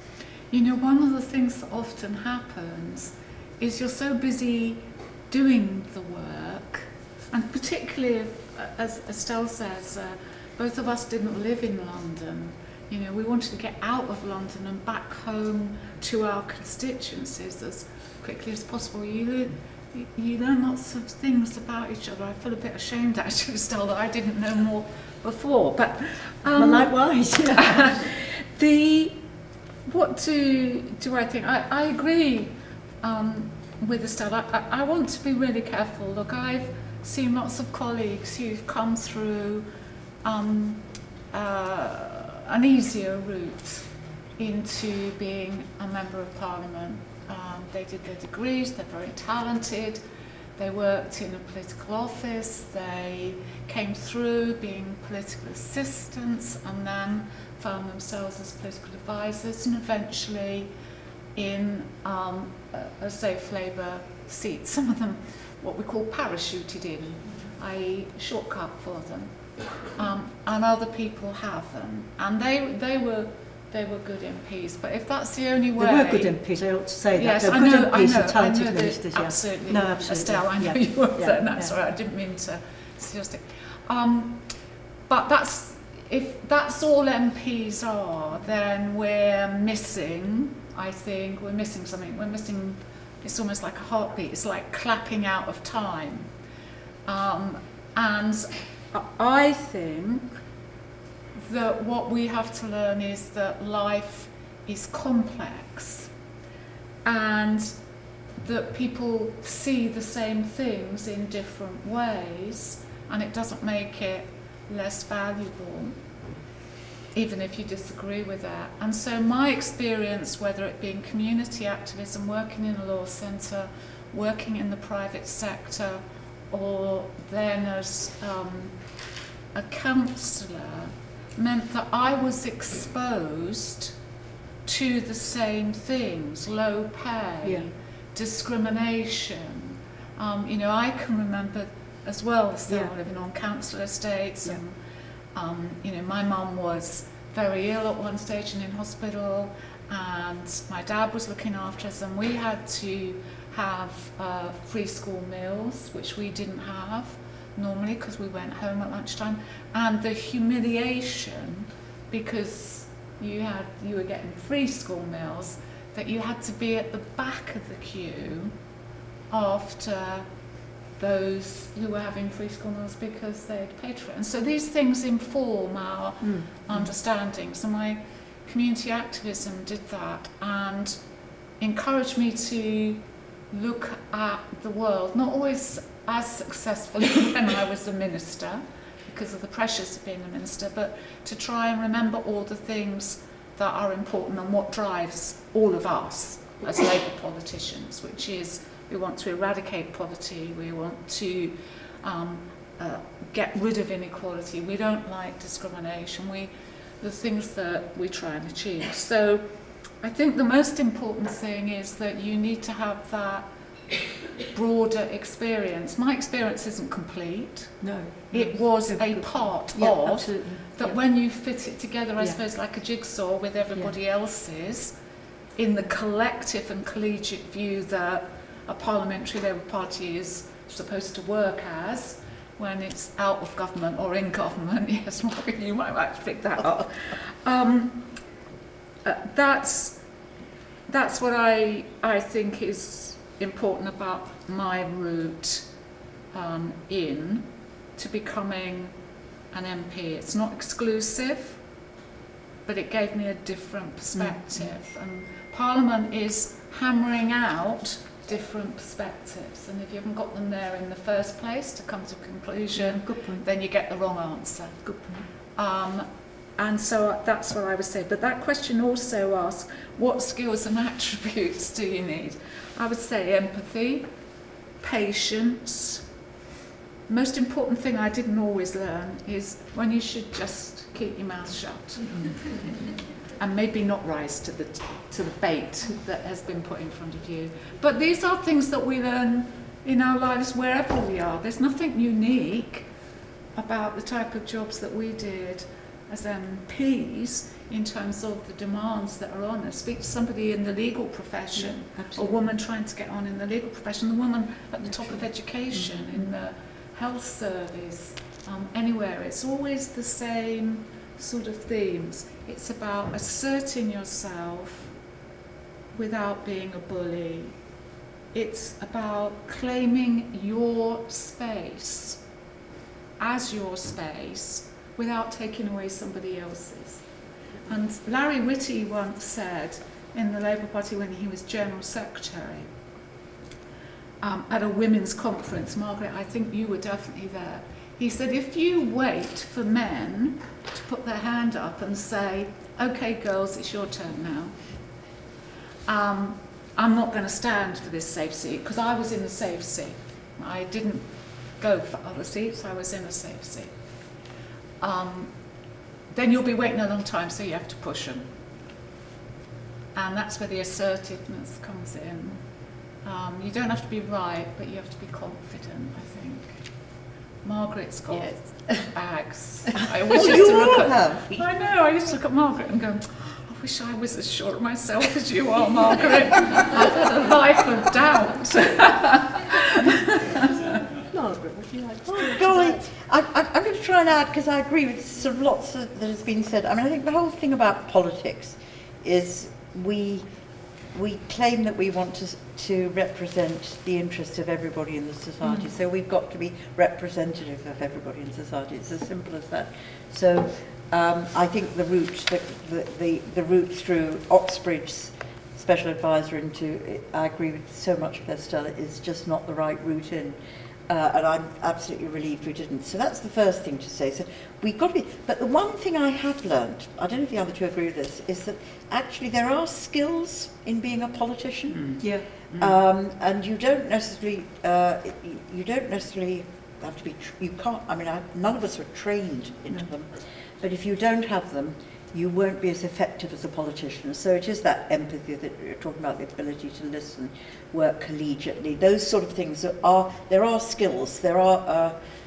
you know, one of the things that often happens is you're so busy doing the work, and particularly if, uh, as Estelle says, uh, both of us didn't live in London. You know, we wanted to get out of London and back home to our constituencies as quickly as possible. You, you learn lots of things about each other. I feel a bit ashamed actually, still, that I didn't know more before. But Um, well, likewise, yeah. the what do do I think? I, I agree um, with Estelle. I, I, I want to be really careful. Look, I've seen lots of colleagues who've come through um, uh, an easier route into being a member of parliament. Um, they did their degrees, they're very talented, they worked in a political office, they came through being political assistants and then found themselves as political advisors and eventually in um, a, safe Labour seat. Some of them what we call parachuted in, i.e. shortcut for them. Um, and other people haven't. And they, they were they were good MPs. But if that's the only way... They were good MPs, I ought to say that. Yes, They're I good know, I know, and talented I know ministers, yeah. Absolutely. No, absolutely. Estelle, I know yeah. you were Yeah, there, that's yeah. right, I didn't mean to suggest Um, but that's, if that's all MPs are, then we're missing, I think, we're missing something. We're missing, it's almost like a heartbeat, it's like clapping out of time. Um, and I think that what we have to learn is that life is complex and that people see the same things in different ways and it doesn't make it less valuable even if you disagree with that. And so my experience, whether it be in community activism, working in a law centre, working in the private sector, or then as um, a counsellor, meant that I was exposed to the same things, low pay, Yeah. discrimination. Um, you know, I can remember as well as Estelle Yeah. living on council estates Yeah. and um, you know, my mum was very ill at one stage and in hospital and my dad was looking after us and we had to have uh, free school meals, which we didn't have normally because we went home at lunchtime, and the humiliation because you had you were getting free school meals that you had to be at the back of the queue after those who were having free school meals because they had paid for it. And so these things inform our Mm. understanding. So my community activism did that and encouraged me to look at the world, not always as successfully when I was a minister, because of the pressures of being a minister, but to try and remember all the things that are important and what drives all of us as Labour politicians, which is we want to eradicate poverty, we want to um, uh, get rid of inequality, we don't like discrimination, we, the things that we try and achieve. So I think the most important thing is that you need to have that broader experience. My experience isn't complete. No. It was a part Yeah, of absolutely. that yeah. when you fit it together, I Yeah. suppose, like a jigsaw with everybody else's, in the collective and collegiate view that a parliamentary Labour Party is supposed to work as, when it's out of government or in government. Yes, Morgan, you might like to pick that up. Um, uh, that's that's what I I think is important about my route um, in to becoming an MP. It's not exclusive, but it gave me a different perspective. And Parliament is hammering out different perspectives. And if you haven't got them there in the first place to come to a conclusion, Good point. then you get the wrong answer. Good point. Um, and so that's what I would say. But that question also asks, what skills and attributes do you need? I would say empathy, patience. Most important thing I didn't always learn is when you should just keep your mouth shut. and maybe not rise to the, to the bait that has been put in front of you. But these are things that we learn in our lives wherever we are. There's nothing unique about the type of jobs that we did as MPs in terms of the demands that are on us. Speak to somebody in the legal profession, a woman trying to get on in the legal profession, the woman at the top of education, in the health service, um, anywhere. It's always the same sort of themes. It's about asserting yourself without being a bully. It's about claiming your space as your space without taking away somebody else's. And Larry Whitty once said in the Labour Party when he was General Secretary um, at a women's conference, Margaret, I think you were definitely there. He said, if you wait for men to put their hand up and say, okay, girls, it's your turn now, um, I'm not going to stand for this safe seat because I was in a safe seat. I didn't go for other seats, I was in a safe seat. Um, then you'll be waiting a long time, so you have to push them. And that's where the assertiveness comes in. Um, you don't have to be right, but you have to be confident, I think. Margaret's got Yes. bags. I always Oh, used you to look all at, have. I know, I used to look at Margaret and go, I wish I was as sure of myself as you are, Margaret. I've had a life of doubt. Margaret, would you like to Oh, golly, I, I, I'm going to try and add because I agree with sort of lots of, that has been said. I mean, I think the whole thing about politics is we we claim that we want to to represent the interests of everybody in the society. So we've got to be representative of everybody in society. It's as simple as that. So um, I think the route the, the, the, the route through Oxbridge's special advisor into I agree with so much of Estelle is just not the right route in. Uh, and I'm absolutely relieved we didn't. So that's the first thing to say. So we've got to be. But the one thing I have learned, I don't know if the other two agree with this, is that actually there are skills in being a politician, Yeah. um, and you don't necessarily uh, you- you don't necessarily have to be. Tr- you can't. I mean, I, none of us are trained into No. them, but if you don't have them, you won't be as effective as a politician. So it is that empathy that you're talking about, the ability to listen, work collegiately, those sort of things are, there are skills, there are,